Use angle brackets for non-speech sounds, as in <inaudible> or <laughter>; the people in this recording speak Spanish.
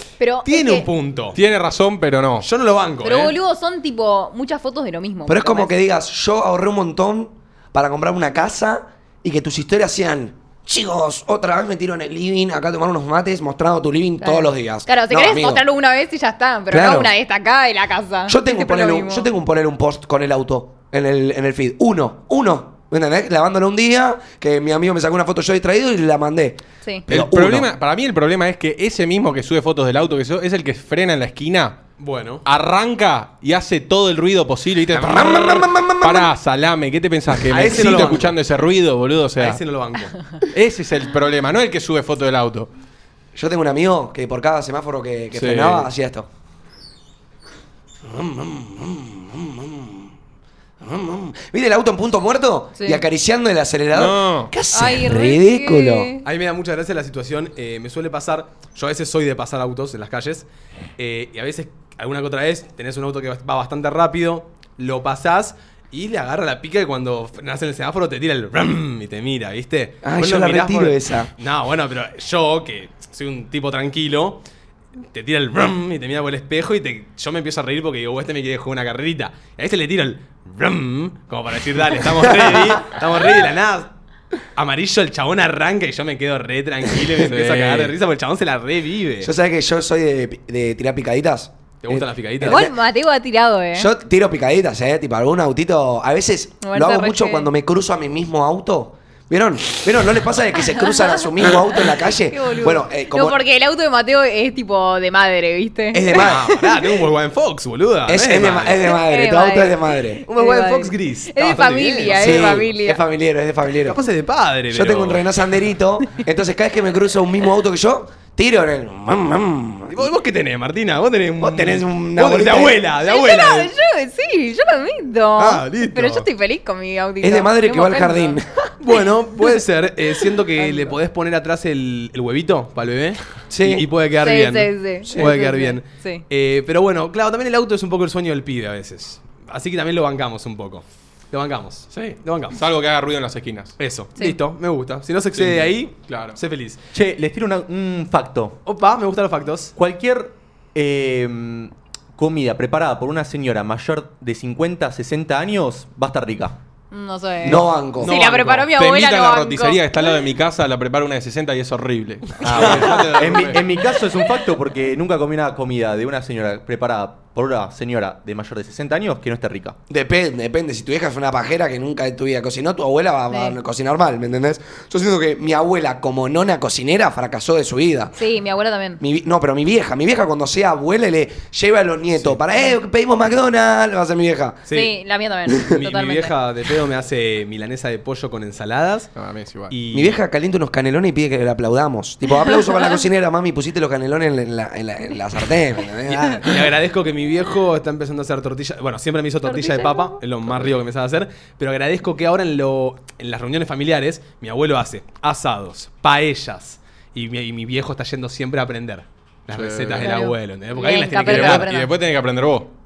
Pero, es Tiene que- un punto. Tiene razón, pero no. Yo no lo banco. pero ¿eh? boludo, son tipo muchas fotos de lo mismo. Pero es como que digas, yo ahorré un montón para comprar una casa y que tus historias sean, chicos, otra vez me tiro en el living, acá a tomar unos mates, mostrando tu living Claro. todos los días. Claro, si No, querés amigo. mostrarlo una vez y ya está, pero Claro. no una destacada de la casa. Yo tengo, Siempre ponerle lo un, mismo. yo tengo que poner un post con el auto en el, en el feed. Uno, uno. ¿Me entendés? Lavándolo un día, que mi amigo me sacó una foto yo distraído y la mandé. Sí. Pero el problema, para mí el problema es que ese mismo que sube fotos del auto, que so- es el que frena en la esquina, Bueno. arranca y hace todo el ruido posible. Y te... Pará, salame, ¿qué te pensás? Que A me ese no lo excito banco. escuchando ese ruido, boludo. O sea, A ese no lo banco. ese es el problema, no el que sube foto del auto. Yo tengo un amigo que por cada semáforo que, que Sí. frenaba hacía esto. ¿Viste el auto en punto muerto? Sí. Y acariciando el acelerador. ¿Qué haces? Ay, re Ridículo. A mí me da mucha gracia la situación. eh, me suele pasar. Yo a veces soy de pasar autos en las calles. eh, y a veces, alguna que otra vez, tenés un auto que va bastante rápido. Lo pasás y le agarra la pica. Y cuando nace en el semáforo, te tira el ram y te mira, ¿viste? Ay, Vos Ah, yo lo la mirás retiro esa. No, bueno, pero yo, que soy un tipo tranquilo. Te tira el ram y te mira por el espejo y te, yo me empiezo a reír porque digo, "Oh, este me quiere jugar una carrerita. Y a veces le tiro el ram, como para decir, dale, estamos ready, estamos ready de la nada. Amarillo, el chabón arranca y yo me quedo re tranquilo y me empiezo a cagar de risa porque el chabón se la revive. Yo sabés que yo soy de, de tirar picaditas. Eh, ¿Te gustan las picaditas? Igual Mateo ha tirado, eh. Yo tiro picaditas, ¿eh? Tipo, algún autito. A veces Igual lo te hago re mucho que- cuando me cruzo a mi mismo auto. ¿Vieron? ¿Vieron? ¿No les pasa de que se cruzan a su mismo auto en la calle? <laughs> Qué boludo. Bueno, eh, como No, porque el auto de Mateo es tipo de madre, ¿viste? Es de madre. Ah, pará, tengo un Volkswagen Fox, boluda. es, no Ah, es de, ma- es <laughs> de madre, Es de tu auto madre. es de madre. Un Volkswagen Fox gris. Es Está de bastante familia, Sí, es de familia. Es familiar, es de familiar. Capaz es de padre, Yo pero- tengo un Renault Sanderito, entonces cada vez que me cruzo un mismo auto que yo, tiro en el. mam, mam. ¿Y ¿Vos, vos qué tenés, Martina? Vos tenés un... Vos tenés una de, bolita de- abuela, de Sí, abuela. Yo, yo- sí, yo lo admito. Ah, listo. Pero yo estoy feliz con mi autito. Es de madre No que me va al ofendo. jardín. <laughs> Bueno, puede ser. Eh, siento que le podés poner atrás el, el huevito para el bebé. Sí. Y, y puede quedar Sí, bien. sí, sí. Puede Sí, quedar sí, bien. sí. Eh, pero bueno, claro, también el auto es un poco el sueño del pibe a veces. Así que también lo bancamos un poco. Lo bancamos. Sí. Lo bancamos. Salvo que haga ruido en las esquinas. Eso. Sí. Listo, me gusta. Si no se excede Sí. ahí, Claro. sé feliz. Che, les tiro una- un facto. Opa, me gustan los factos. Cualquier eh, comida preparada por una señora mayor de 50, 60 años va a estar rica. No sé. Si No la banco. preparó mi Te abuela, invitan no a la banco. roticería que está al lado de mi casa, la prepara una de 60 y es horrible. en, mi, en mi caso es un facto porque nunca comí una comida de una señora preparada por una señora de mayor de 60 años que no esté rica. Depende, depende. Si tu vieja es una pajera que nunca en tu vida cocinó, tu abuela va, va Sí. a cocinar mal, ¿me entendés? Yo siento que mi abuela, como nona cocinera, fracasó de su vida. Sí, mi abuela también. Mi vi- no, pero mi vieja, mi vieja cuando sea abuela le lleva a los nietos para, eh, pedimos McDonald's, va a ser mi vieja. Sí, la mía también. Mi- Mi, totalmente. vieja Ah, de pedo me hace milanesa de pollo con ensaladas. Y Mi vieja calienta unos canelones y pide que le aplaudamos. Tipo, aplauso para la cocinera, mami, pusiste los canelones en la, en la- en la sartén. ¿me entendés? Ah. Y agradezco que mi viejo está empezando a hacer tortilla. Bueno, siempre me hizo tortilla, de papa, es lo más rico que me sabe hacer. Pero agradezco que ahora en, lo, en las reuniones familiares, mi abuelo hace asados, paellas. Y mi, y mi viejo está yendo siempre a aprender las Sí. recetas del Claro. abuelo. ¿entendés? Porque alguien Bien, las tiene que capaz que heredar. aprenda. Y después tenés que aprender vos.